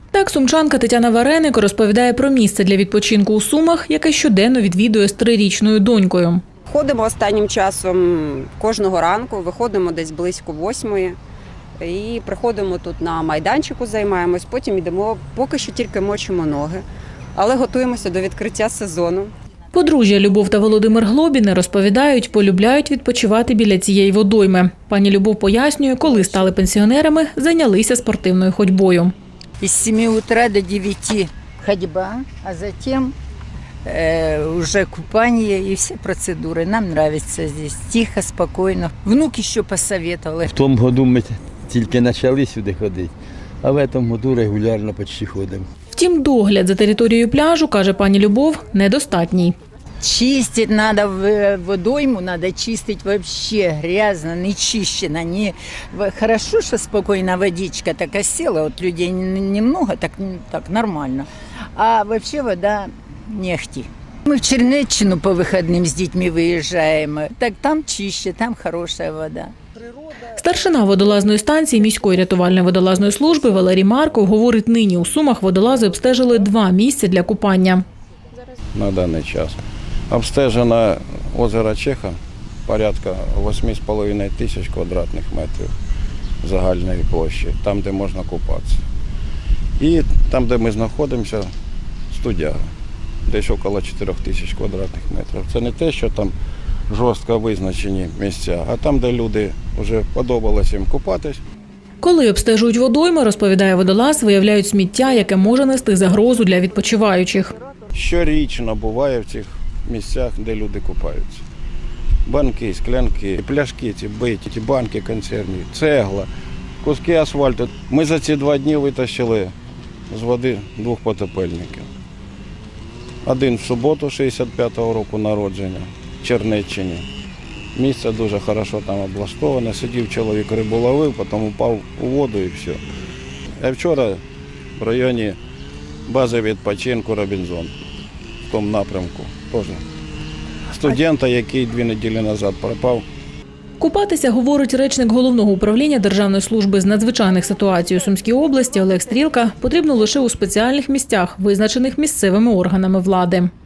Так, сумчанка Тетяна Вареник розповідає про місце для відпочинку у Сумах, яке щоденно відвідує з трирічною донькою. Ходимо останнім часом кожного ранку, виходимо десь близько восьмої. І приходимо тут на майданчику, займаємось, потім йдемо, поки що тільки мочимо ноги, але готуємося до відкриття сезону. Подружжя Любов та Володимир Глобіни розповідають, полюбляють відпочивати біля цієї водойми. Пані Любов пояснює, коли стали пенсіонерами, зайнялися спортивною ходьбою. Из 7 утра до 9 ходьба, а затем э, уже купание и все процедуры. Нам нравится здесь. Тихо, спокойно. Внук еще посоветовал. В тому году ми тільки почали сюди ходити, а в цьому году регулярно почти ходимо догляд за територією пляжу, каже пані Любов, недостатній. Чистить надо водойму, надо чистить вообще грязно, не чищена, Не... Хорошо, що спокійна водичка така осела, от людей немного, так, так нормально. А вообще вода нехті. Ми в Чернеччину по вихідним з дітьми виїжджаємо. Так там чище, там хороша вода. Старшина водолазної станції міської рятувальної водолазної служби Валерій Марков говорить, нині у Сумах водолази обстежили два місця для купання. на даний час. Обстежено озеро Чеха порядка 8,5 тисяч квадратних метрів загальної площі, там, де можна купатися. І там, де ми знаходимося, студяга, десь около 4 тисяч квадратних метрів. Це не те, що там жорстко визначені місця, а там, де люди вже подобалося їм купатись, Коли обстежують водойми, розповідає водолаз, виявляють сміття, яке може нести загрозу для відпочиваючих. щорічно буває в цих місцях, де люди купаються. Банки, склянки, пляшки, ці биті, ті банки консервні, цегла, куски асфальту. Ми за ці два дні витащили з води двох потопельників. Один в суботу 65-го року народження в Чернеччині. Місце дуже хорошо там облаштоване. Сидів чоловік рибу ловив, потім упав у воду і все. А вчора в районі бази відпочинку Робінзон в тому напрямку. Теж студента, який дві неділі назад пропав. Купатися, говорить речник головного управління Державної служби з надзвичайних ситуацій у Сумській області Олег Стрілка, потрібно лише у спеціальних місцях, визначених місцевими органами влади.